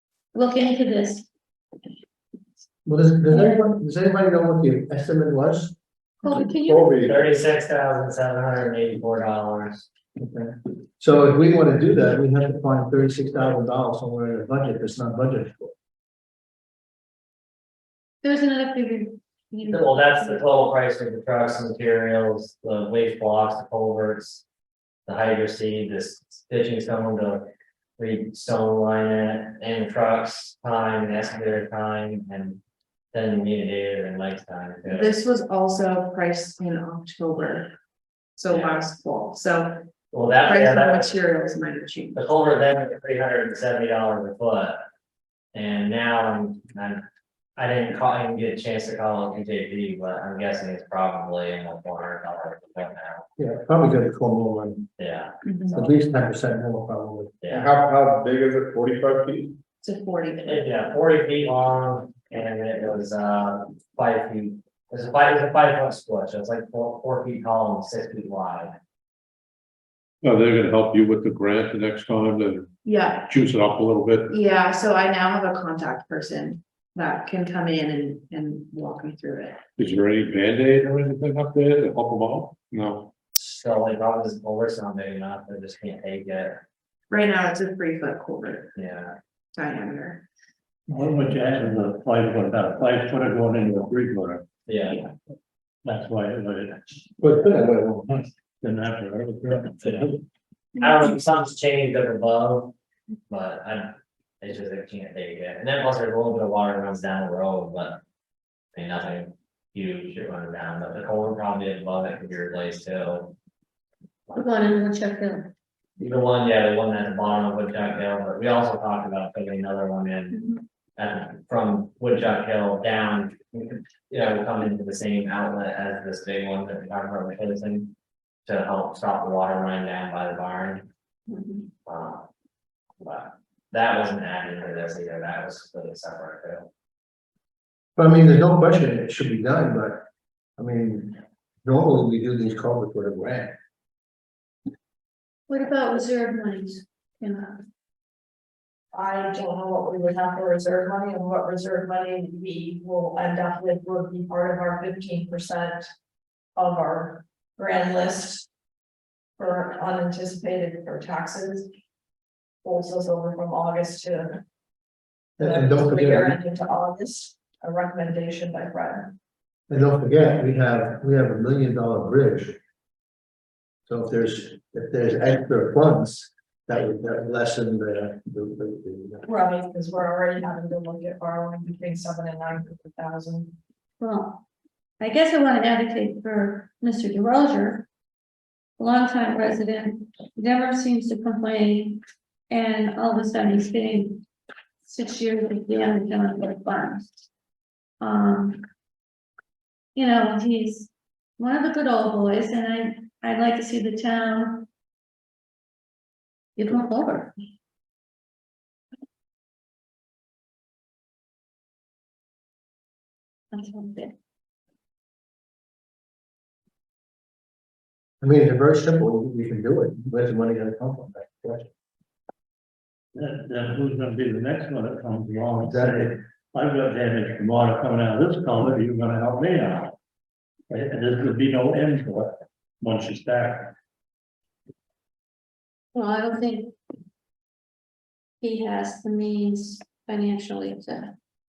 look into this. Well, does, does anyone, does anybody know what the estimate was? Colby, can you, Colby, Thirty-six thousand seven hundred and eighty-four dollars. So if we wanna do that, we have to find thirty-six thousand dollars somewhere in the budget that's not budgeted for. there's another figure. you know. Well, that's the total price of the trucks, the materials, the waste blocks, the culverts. The hydro seed, this ditching stone, the re stone line in, it, and the trucks, time, and excavator time, and. Then we need a day and length time. yeah. This was also priced in October. So Yeah. last fall, so Well, that, price yeah, of that, materials might have changed. the culvert then was three hundred and seventy dollars a foot. And now I'm, I'm, I didn't call, I didn't get a chance to call NJP, but I'm guessing it's probably in the four hundred dollar foot now. Yeah, probably gonna call more money, Yeah, Mm-hmm. at least ten percent more probably. yeah. how, how big is it, forty-five feet? To forty. Yeah, forty feet long and it was uh five feet, it was a five, it was a five foot split, so it's like four, four feet tall and six feet wide. Are they gonna help you with the grant the next time and Yeah, juice it up a little bit? yeah, so I now have a contact person that can come in and, and walk me through it. Is there any Band-Aid or anything up there to help them out? No, So like I was over something enough, they just can't take it, Right now, it's a three foot quarter yeah. diameter. What would you add to the five foot, that five footer going into a three footer, Yeah, that's why it would, But then, well, didn't have to. I don't know, if something's changed up above, but I don't, it's just they can't take it, and then plus there's a little bit of water runs down the road, but. I mean, nothing huge shit running down, but the culvert probably above it could be replaced too. We're going in and check out. The one, yeah, the one at the bottom of Woodchuck Hill, but we also talked about putting another one in, uh, from Woodchuck Hill down. You know, come into the same outlet as this big one that we talked about replacing. To help stop the water running down by the barn, Mhm. uh. But that wasn't added to this either, that was completely separate too. I mean, there's no question it should be done, but, I mean, normally we do these culverts with a grant. What about reserve monies? Can, uh, I don't know what we would have for reserve money and what reserve money we will end up with would be part of our fifteen percent. Of our grand list. For unanticipated for taxes. Pulls us over from August to. And- And don't the year forget, end Into August, a recommendation by Fred. and don't forget, we have, we have a million dollar bridge. So if there's, if there's extra funds, that would that would lessen the, the, the, the Right, because we're already having to look at borrowing between seven and nine hundred thousand. Well, I guess I want to advocate for Mr. DeRozier. Longtime resident, never seems to complain, and all of a sudden he's getting six years of the unemployment funds. Um. You know, he's one of the good old boys, and I, I'd like to see the town. Give him over. That's one thing. I mean, it's very simple, you can do it, where's the money gonna come from? That's the question. Then, then who's gonna be the next one that comes along and Exactly. say, I've got damage from water coming out of this culvert, you're gonna help me out. Right, and there's gonna be no end to it, once you start. Well, I don't think. He has the means financially to.